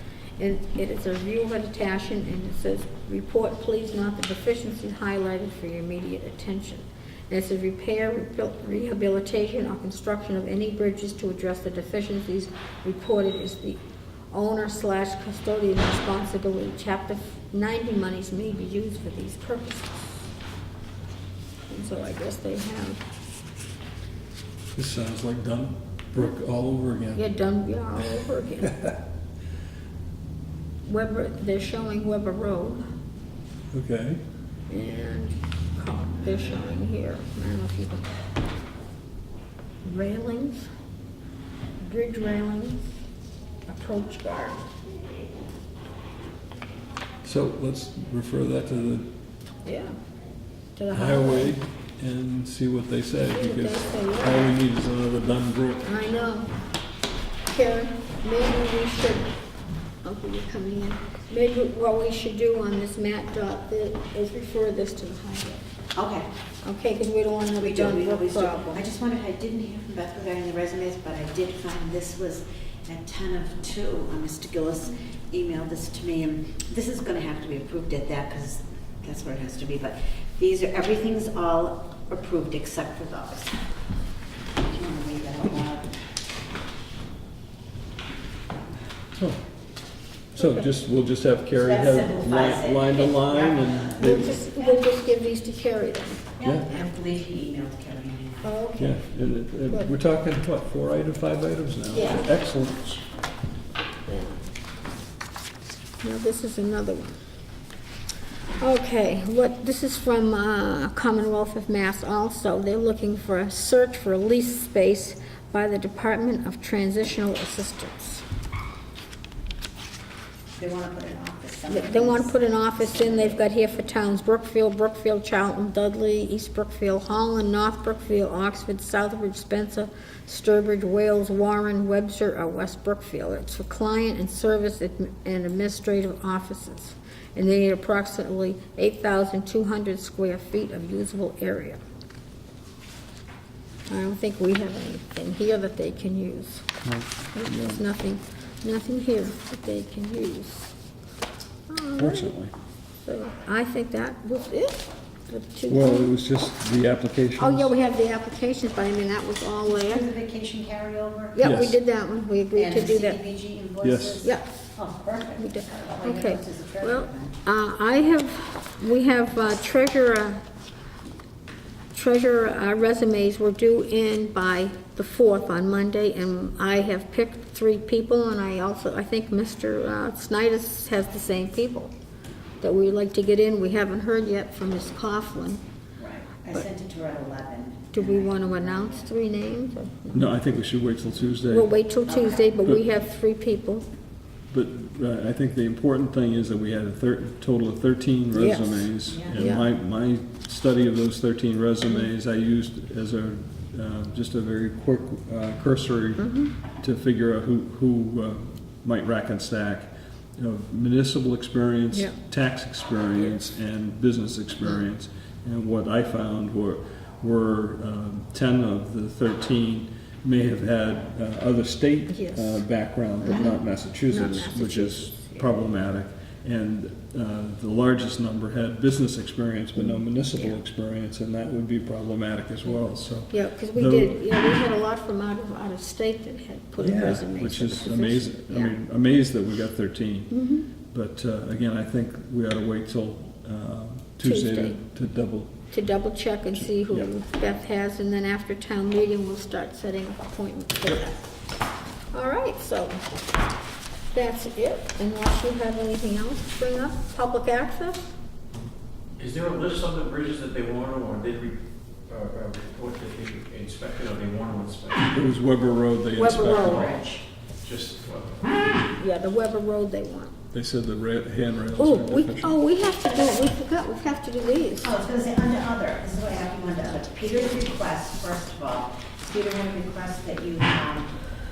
And it is a review of attachment, and it says, "Report, please, not the deficiencies highlighted for your immediate attention." And it says, "Repair, rebuil- rehabilitation, or construction of any bridges to address the deficiencies reported is the owner slash custodian responsibility. Chapter 90 monies may be used for these purposes." And so I guess they have, This sounds like Dunbrook all over again. yeah, done, yeah, all over again. Weber, they're showing Weber Road. Okay. And caught fish on here, I don't know if you can. Railings, bridge railings, approach guard. So let's refer that to Uh-huh. Yeah. To the the highway. highway and see what they say, See what they because say, yeah. all we need is another Dunbrook. I know. Karen, maybe we should, okay, you're coming in. Maybe what we should do on this map dot thi- is refer this to the highway. Okay, Okay, because we don't want we another do, we done always work do. problem. I just wondered, I didn't hear from Beth regarding the resumes, but I did find this was at ten of two. Uh, Mr. Gillis emailed this to me, and this is gonna have to be approved at that, because that's where it has to be, but these are, everything's all approved except for those. If you wanna read that out loud. So- So just, we'll just have Carrie That have simplifies line it. line to line and, We'll they- just, we'll just give these to Carrie then. Yeah. I believe he emailed Kevin. Oh, Okay. yeah. and it- and We're talking, what, four items, five items now? Yeah. Excellent. Now, this is another one. Okay, what, this is from uh, Commonwealth of Mass also. They're looking for a search for lease space by the Department of Transitional Assistance. They wanna put an office They somewhere. they want to put an office in, they've got here for towns, Brookfield, Brookfield, Charlton, Dudley, East Brookfield, Holland, North Brookfield, Oxford, Southbridge, Spencer, Sturbridge, Wales, Warren, Webster, or West Brookfield. It's for client and service admi- and administrative offices. And they need approximately 8,200 square feet of usable area. I don't think we have anything here that they can use. There's nothing, nothing here that they can use. All right. Fortunately. So I think that was it. The two- Well, it was just the applications. Oh, yeah, we have the applications, but I mean, that was all Through there. the vacation carryover. Yeah, we Yes. did that one, we agreed And to do the that. CDBG invoices? Yeah. Oh, perfect. We did, All your okay. notes is a treasure Well, then. uh, I have, we have uh, treasurer, treasurer uh, resumes were due in by the 4th on Monday, and I have picked three people, and I also, I think Mr. uh, Snyder has the same people that we like to get in. We haven't heard yet from Ms. Coughlin. Right, I sent it to her at eleven. Do we want to announce three names? or- No, I think we should wait till Tuesday. We'll wait till Tuesday, but we have three people. But uh, I think the important thing is that we had a thir- total of thirteen Yes. resumes. Yeah. And Yeah. my, my study of those thirteen resumes, I used as a, uh, just a very quick uh, cursory Mm-hmm. to figure out who, who uh, might rack and stack. You know, municipal experience, Yeah. tax experience, and business experience. And what I found were, were um, ten of the thirteen may have had uh, other state Yes. Uh-huh. uh, background, but not Massachusetts, which is problematic. And uh, the largest number had business experience, but no municipal experience, and that would be problematic as well, so. Yeah, because we No. did, yeah, we had a lot from out of, out of state that had put in Yeah, resumes. Which for the is position. amazing, I Yeah. Mm-hmm. mean, amazed that we got thirteen. But uh, again, I think we ought to wait till uh, Tuesday Tuesday. to- to double. To double check and see who Beth has, and then after town meeting, we'll start setting up appointments for that. All right, so that's it, unless you have anything else to bring up, public access? Is there a list of the bridges that they want to, or did we, uh, uh, report that they inspected, or they want to inspect? It was Weber Road they Weber inspected. Road. Just, well, Yeah, the Weber Road they want. They said the ra- handrails Oh, were we, deficient. oh, we have to do, we forgot, we have to do these. Oh, it's gonna say under other, this is what I have you under other. Peter's request, first of all, Peter would request that you, um,